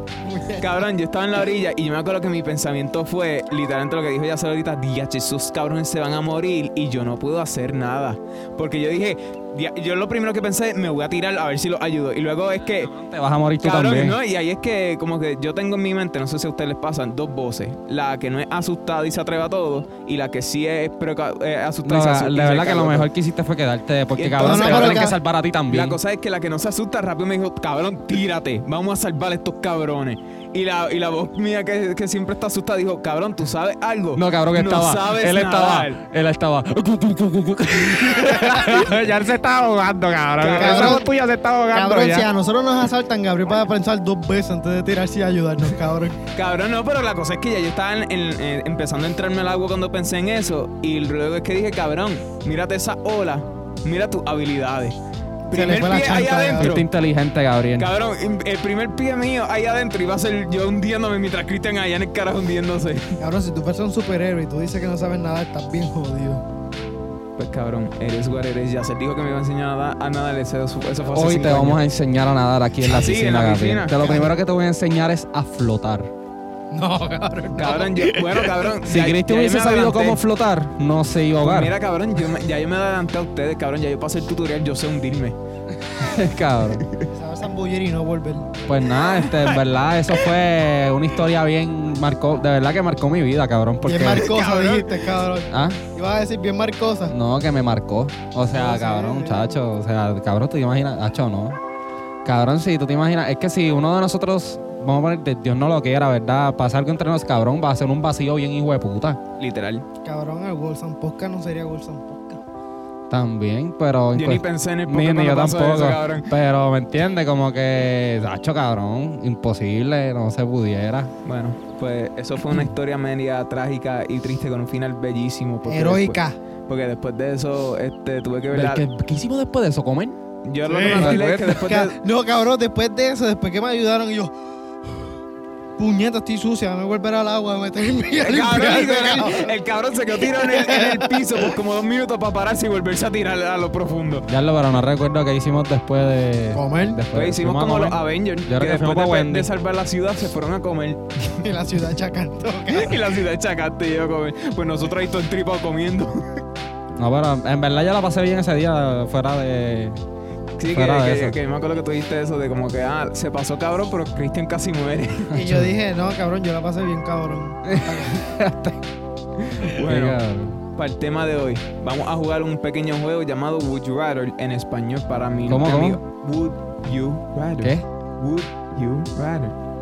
Cabrón, yo estaba en la orilla y yo me acuerdo que mi pensamiento fue literalmente lo que dijo ya ahorita, diache, esos cabrones se van a morir y yo no puedo hacer nada. Porque yo dije, "Dia- yo lo primero que pensé, me voy a tirar a ver si los ayudo. Y luego es que, te vas a morir tú Cabrón, también. ¿no? Y ahí es que como que yo tengo en mi mente, no sé si a ustedes les pasan, dos voces. La que no es asustada y se atreve a todo, y la que sí es preca- eh, asustada No, y se la asu- y la se verdad que caga lo todo. mejor que hiciste fue quedarte, porque Y cabrón, entonces- te van a No, no, tener que pero- salvar a ti también. La cosa es que la que no se asusta rápido me dijo, cabrón, tírate, vamos a salvar a estos cabrones. Y la, y la voz mía que, que siempre está asustada dijo, cabrón, ¿tú sabes algo? No, cabrón, que No estaba. sabes él estaba. nadar. Él estaba. ya él se está ahogando, cabrón. Cabrón. Esa voz tuya se está ahogando. Cabrón, ya. si a nosotros nos asaltan, Gabriel para pensar dos veces antes de tirarse y ayudarnos, cabrón. Cabrón, no, pero la cosa es que ya yo estaba en- en- en- empezando a entrarme al agua cuando pensé en eso. Y luego es que dije, cabrón, mírate esa ola, mira tus habilidades. Se le Primer fue la pie ahí chanta, adentro. Gente inteligente, Gabriel. Cabrón, im- el primer pie mío ahí adentro iba a ser yo hundiéndome mientras Cristian allá en el carajo hundiéndose. Cabrón, si tú fueras un superhéroe y tú dices que no sabes nada, estás bien jodido. Pues cabrón, eres what eres. Ya se dijo que me iba a enseñar a, nadar- a nadar. Eso, eso fue hace Hoy te vamos a enseñar a nadar aquí en la Sí, piscina, en la Gabriel. piscina. Te lo primero que te voy a enseñar es a flotar. No, cabrón. Cabrón, yo, bueno, cabrón. Si ya- ya Cristian yo hubiese me sabido adelanté. cómo flotar, no se iba a ahogar. Mira, cabrón, yo me- ya yo me adelanté a ustedes, cabrón. Ya yo pasé el tutorial, yo sé hundirme. cabrón. Sabes zambullir y no volver. Pues nada, este, en verdad, eso fue una historia bien marcó, de verdad que marcó mi vida, cabrón. Porque, Bien marcosa, Cabrón. dijiste, cabrón. ¿Ah? Ibas a decir bien marcosa. No, que me marcó. O sea, No sé, cabrón, eh. chacho. O sea, cabrón, tú te imaginas. Hacho, no. Cabrón, si tú te imaginas. Es que si uno de nosotros, vamos a poner, de- Dios no lo quiera, ¿verdad? Pasar entre nos, cabrón, va a ser un vacío bien hijo de puta. Literal. Cabrón, el Wolsan Posca no sería Wolsan Posca. También, pero. en Yo ni cuest- pensé en el ni, Pokémon. ni yo cuando pasó Pues, tampoco. eso, cabrón. pero, ¿me entiendes? Como que. Hacho, cabrón. Imposible, no se pudiera. Bueno, pues eso fue Mm. una historia media trágica y triste con un final bellísimo. porque Heroica. después- porque después de eso este, tuve que ver Pero, la- ¿Qué, qué hicimos después de eso? ¿Comer? Yo lo que me acuerdo es que después de... Ca- No, cabrón, después de eso, después que me ayudaron, y yo. Puñeta, estoy sucia, me voy a volver al agua, me estoy El cabrón, literal, limpiando. el cabrón se quedó tirado en el, en el piso por como dos minutos para pararse y volverse a tirar a lo profundo. Ya lo, pero no recuerdo qué hicimos después de. Comer. Después Pues hicimos fuimos a como los comer. Avengers, creo que, que después fuimos pa' de- de, Wendy. salvar la ciudad se fueron a comer En la ciudad Chacanto, y la ciudad chacante y yo a comer. Pues nosotros ahí todo el tripa comiendo. No, pero en verdad yo la pasé bien ese día fuera de. Sí, que, Fuera de que- eso. que me acuerdo que tú dijiste eso de como que, ah, se pasó cabrón, pero Christian casi muere. Y yo dije, no, cabrón, yo la pasé bien, cabrón. Bueno, Diga, para el tema de hoy, vamos a jugar un pequeño juego llamado Would You Rather en español para mí. ¿Cómo, cómo? Would You Rather. ¿Qué? Would You Rather.